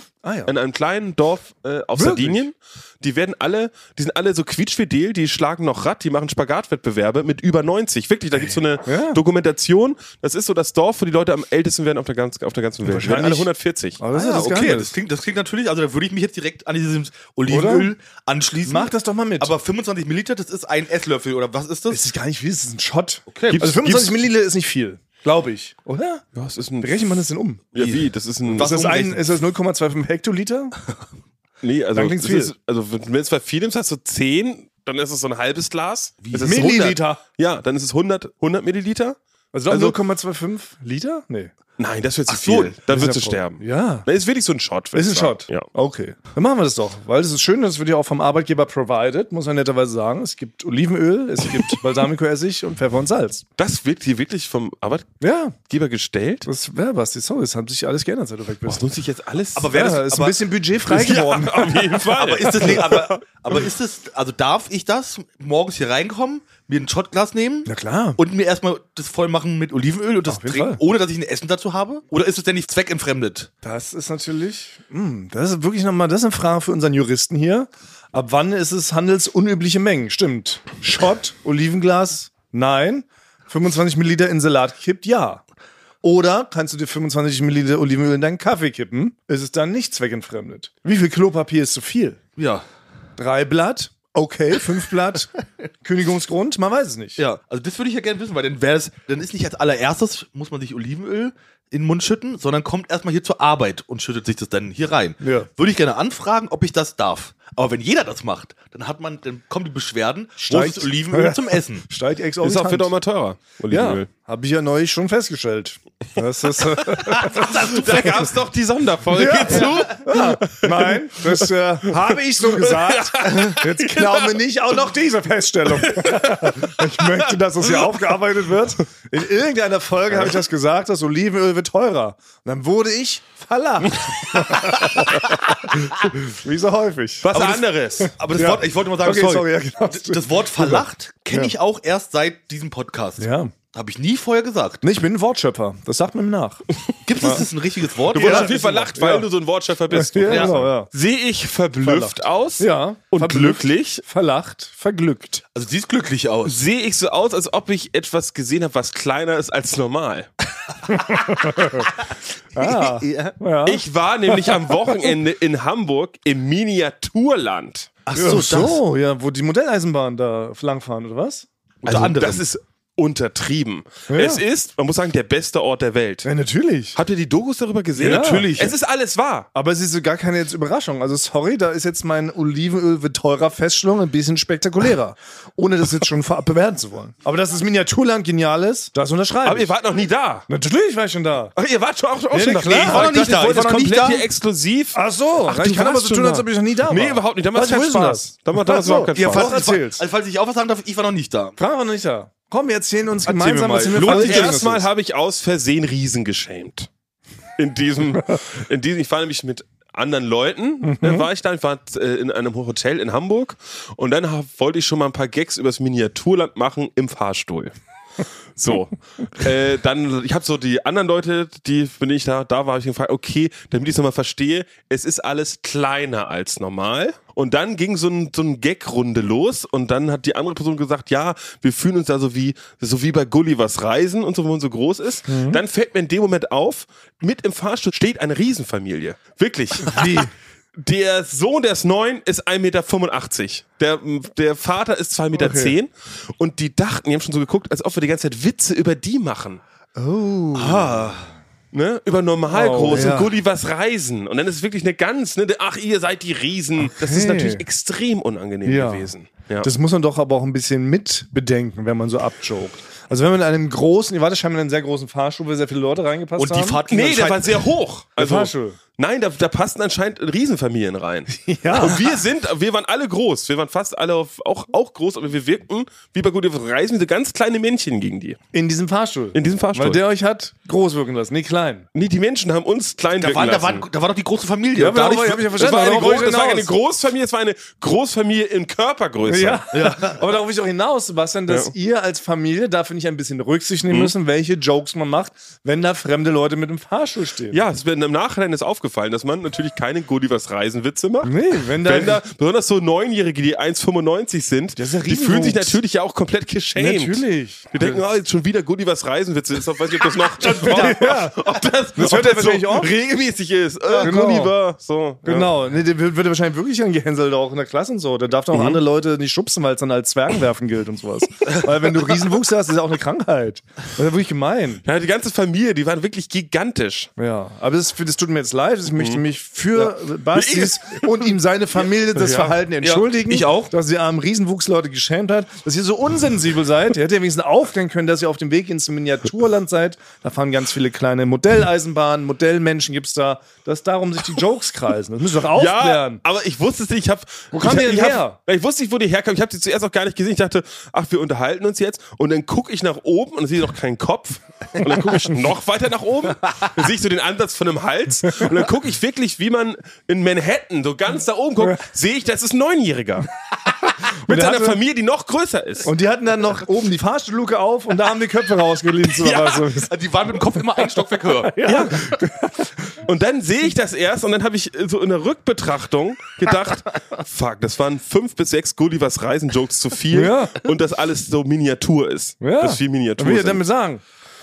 Ah ja. In einem kleinen Dorf äh, auf Wirklich? Sardinien. Die werden alle, die sind alle so quietschfidel, die schlagen noch Rad, die machen Spagatwettbewerbe mit über 90. Wirklich, da gibt's so eine Ja. Dokumentation. Das ist so das Dorf, wo die Leute am ältesten werden auf der, ganz, auf der ganzen Welt. Die werden alle Wahrscheinlich- 140. Aber das ist Ah, ja das okay, das Geheimnis. klingt, das klingt natürlich, also da würde ich mich jetzt direkt an dieses Olivenöl anschließen. Mach das doch mal mit. Aber 25 Milliliter, das ist ein Esslöffel oder was ist das? Es ist gar nicht viel, es ist ein Shot. Okay. also Gibt's- 25 Milliliter ist nicht viel, glaube ich. Oder? Ja, das ist ein, Wie rechnet man das denn um? ja, wie? Das ist ein. Was Ist das, ein, Umrechnen. ist das 0,25 Hektoliter? nee, also, dann klingt's es viel. Ist, also wenn du zwei viel nimmst, hast du 10, dann ist es so ein halbes Glas. Wie? Ist es 100. Milliliter. Ja, dann ist es 100, 100 Milliliter. Also, doch Also- 0,25 Liter? Nee. Nein, das wird zu Ach so, viel. Dann ist ja würdest du voll- sterben. Ja. Das ist wirklich so ein Shot. würd Ist ein ich sagen. Shot. Ja. Okay. Dann machen wir das doch. Weil es ist schön, das wird ja auch vom Arbeitgeber provided, muss man netterweise sagen. Es gibt Olivenöl, es gibt Balsamicoessig und Pfeffer und Salz. Das wird dir wirklich vom Arbeitgeber Ja. gestellt? Das wäre was. Sorry, es hat sich alles geändert, seit du weg Das bist. muss ich jetzt alles. Aber wer- ja, das- ist aber- ein bisschen budgetfrei geworden. auf jeden Fall. aber ist das, nicht- aber, aber ist das, also darf ich das morgens hier reinkommen, mir ein Shotglas nehmen? Na klar. Und mir erstmal das voll machen mit Olivenöl und das Auf jeden trinken, Fall. ohne dass ich ein Essen dazu habe? Oder ist es denn nicht zweckentfremdet? Das ist natürlich, mh, das ist wirklich nochmal, das ist eine Frage für unseren Juristen hier. Ab wann ist es handelsunübliche Mengen? Stimmt. Schott, Olivenglas, nein. 25 Milliliter in Salat kippt, ja. Oder kannst du dir 25 Milliliter Olivenöl in deinen Kaffee kippen? Ist es dann nicht zweckentfremdet? Wie viel Klopapier ist zu viel? Ja. Drei Blatt? Okay, fünf Blatt? Kündigungsgrund? Man weiß es nicht. Ja, also das würde ich ja gerne wissen, weil dann wäre es, dann ist nicht als allererstes, muss man sich Olivenöl in den Mund schütten, sondern kommt erstmal hier zur Arbeit und schüttet sich das dann hier rein. Ja. Würde ich gerne anfragen, ob ich das darf. Aber wenn jeder das macht, dann hat man, dann kommen die Beschwerden, großes Olivenöl zum Essen. Steigt ist exorbitant. auch wieder immer teurer. ja, habe ich ja neulich schon festgestellt. Das ist, äh, Da gab es doch die Sonderfolge zu. Nein, das äh, habe ich so gesagt. Jetzt klauen wir nicht auch noch diese Feststellung. Ich möchte, dass das hier aufgearbeitet wird. In irgendeiner Folge habe ich das gesagt, das Olivenöl wird teurer. Und dann wurde ich verlacht. Wie so häufig. Was anderes. Aber das Ja. Wort, ich wollte mal sagen, Okay, sorry. sorry, ja, genau. D- Das Wort verlacht kenne Ja. ich auch erst seit diesem Podcast. Ja. Habe ich nie vorher gesagt. Nee, ich bin ein Wortschöpfer. Das sagt man ihm nach. Gibt es das ein richtiges Wort? Du wurdest Ja. auf viel verlacht, weil Ja. du so ein Wortschöpfer bist. Ja, genau, ja. Sehe ich verblüfft Verlacht. aus Ja, und verblüfft. glücklich. Verlacht, verglückt. Also siehst glücklich aus. Sehe ich so aus, als ob ich etwas gesehen habe, was kleiner ist als normal. Ah, ja. Ah. Ich war nämlich am Wochenende in Hamburg im Miniaturland. Ach Ach so, ja, wo die Modelleisenbahn da langfahren, oder was? Unter anderem. Also, das ist untertrieben. Es ist, man muss sagen, der beste Ort der Welt. Ja, natürlich. Habt ihr die Dokus darüber gesehen? Ja, natürlich. Es ist alles wahr. Aber es ist so gar keine jetzt Überraschung. Also sorry, da ist jetzt mein Olivenöl wird teurer Feststellung ein bisschen spektakulärer. Ohne das jetzt schon vorab bewerten zu wollen. Aber dass das Miniaturland genial ist, das unterschreibe Aber ich. ihr wart noch nie da. Natürlich war ich schon da. Ach, ihr wart schon auch, auch Ja, schon na da. klar. Nee, ich war noch nicht da. Ich war noch komplett nicht da. hier exklusiv. Ach so, Ach, ich du kann aber warst so tun, schon als ob ich noch nie da war. Nee, überhaupt nicht. Damals Was, kein wo ist denn Spaß. das? Damals damals Ach so, überhaupt kein ihr Spaß. fahrt- erzählst. Also, falls ich auch was sagen darf, ich war noch nicht da. Frank war noch nicht da. Komm, wir erzählen uns Erzähl gemeinsam, mir was mal. in Lohnt Und sich Familie ist. erstmal habe ich aus Versehen Riesen geschämt. In diesem, in diesem, ich war nämlich mit anderen Leuten, dann war ich dann, war äh, in einem Hotel in Hamburg und dann ha- wollte ich schon mal ein paar Gags übers Miniaturland machen im Fahrstuhl. So, äh, dann, ich habe so die anderen Leute, die bin ich da, da war ich gefragt, okay, damit ich es nochmal verstehe, es ist alles kleiner als normal. Und dann ging so ein, so ein Gag-Runde los und dann hat die andere Person gesagt, ja, wir fühlen uns da so wie, so wie bei Gullivers Reisen und so, wo man so groß ist. Dann fällt mir in dem Moment auf, mit im Fahrstuhl steht eine Riesenfamilie. Wirklich. Wie? Der Sohn, der ist neun, ist 1,85 Meter. Der, der Vater ist 2,10 Meter. zehn Und die dachten, die haben schon so geguckt, als ob wir die ganze Zeit Witze über die machen. Oh. Ah. Ne? Über normalgroße Oh, ja. Gullivers Reisen. Und dann ist es wirklich eine ganz, ne, ach, ihr seid die Riesen. Das ist Okay. natürlich extrem unangenehm gewesen. Ja. Das muss man doch aber auch ein bisschen mitbedenken, wenn man so abjokt. Also wenn man in einem großen, ihr wartet scheinbar in einem sehr großen Fahrstuhl, wo sehr viele Leute reingepasst Und haben. die Fahrt ging nee, der anscheinend- war sehr hoch. Also, Fahrstuhl. nein, da, da passten anscheinend Riesenfamilien rein. Ja. Und wir sind, wir waren alle groß. Wir waren fast alle auf, auch, auch groß, aber wir wirkten wie bei Gute Reisen wie so ganz kleine Männchen gegen die. in diesem Fahrstuhl. In diesem Fahrstuhl. Weil der euch hat groß wirken lassen, nee, klein. Nee, die Menschen haben uns klein Da, wirken waren, da, lassen. waren, oh, da war doch die große Familie. Ja, Und dadurch- aber ich hab ja das verstanden. war, eine Darauf wollte Groß, ich das war keine hinaus. Großfamilie, es war eine Großfamilie in Körpergröße. Ja. Aber darauf will ich auch hinaus, Sebastian, dass Ja. Mhm. ihr als Familie dafür nicht ein bisschen Rücksicht nehmen müssen, welche Jokes man macht, wenn da fremde Leute mit dem Fahrstuhl stehen. Ja, es wird im Nachhinein ist aufgefallen, dass man natürlich keine Gullivers Reisenwitze macht. Nee, wenn da- wenn da besonders so Neunjährige, die 1,95 sind, ist ja die fühlen sich Riesenwuchs. natürlich ja auch komplett geschämt. Natürlich. Die denken, oh, jetzt schon wieder Gullivers Reisenwitze. Ich weiß nicht, ob das noch ob, ob das, Das hört ob das so natürlich auf. regelmäßig ist. Äh, Genau. Gulliver, so. ja. Genau, nee, der wird- wird wahrscheinlich wirklich angehänselt, auch in der Klasse und so. Der darf doch Mhm. auch andere Leute nicht schubsen, weil es dann als Zwergenwerfen gilt und sowas. weil wenn du Riesenwuchs hast, ist ja auch eine Krankheit. Das ist ja wirklich gemein. Ja, die ganze Familie, die waren wirklich gigantisch. Ja, aber das, das tut mir jetzt leid. Mhm. Ich möchte mich für Bastis und ihm seine Familie das Verhalten entschuldigen. Ich auch. Dass ihr armen Riesenwuchsleute geschämt hat, dass ihr so unsensibel seid. Ihr hättet ja wenigstens aufklären können, dass ihr auf dem Weg ins Miniaturland seid. Da fahren ganz viele kleine Modelleisenbahnen, Modellmenschen gibt's da. Dass darum sich die Jokes kreisen. Das müsst ihr doch aufklären. Ja, aber ich wusste es nicht. Ich hab, wo kam ich, die denn ich hab- her? Ja, ich wusste nicht, wo die herkam. Ich habe die zuerst auch gar nicht gesehen. Ich dachte, ach, wir unterhalten uns jetzt. Und dann gucke ich nach oben und sehe noch keinen Kopf. Und dann gucke ich noch weiter nach oben. Dann sehe ich so den Ansatz von einem Hals. Und dann gucke ich wirklich, wie man in Manhattan so ganz da oben guckt, sehe ich, das ist ein Neunjähriger. Mit der seiner hatte- Familie, die noch größer ist. Und die hatten dann noch oben die Fahrstuhlluke auf und da haben die Köpfe rausgeliehen. ja. Also, Die waren mit dem Kopf immer einen Stockwerk höher. Ja. Und dann sehe ich das erst und dann habe ich äh, so in der Rückbetrachtung gedacht, fuck, das waren fünf bis sechs Gullivers Reisen-Jokes zu viel Ja. und dass alles so Miniatur ist. Ja. Das viel Was Miniatur will ich sind. damit sagen?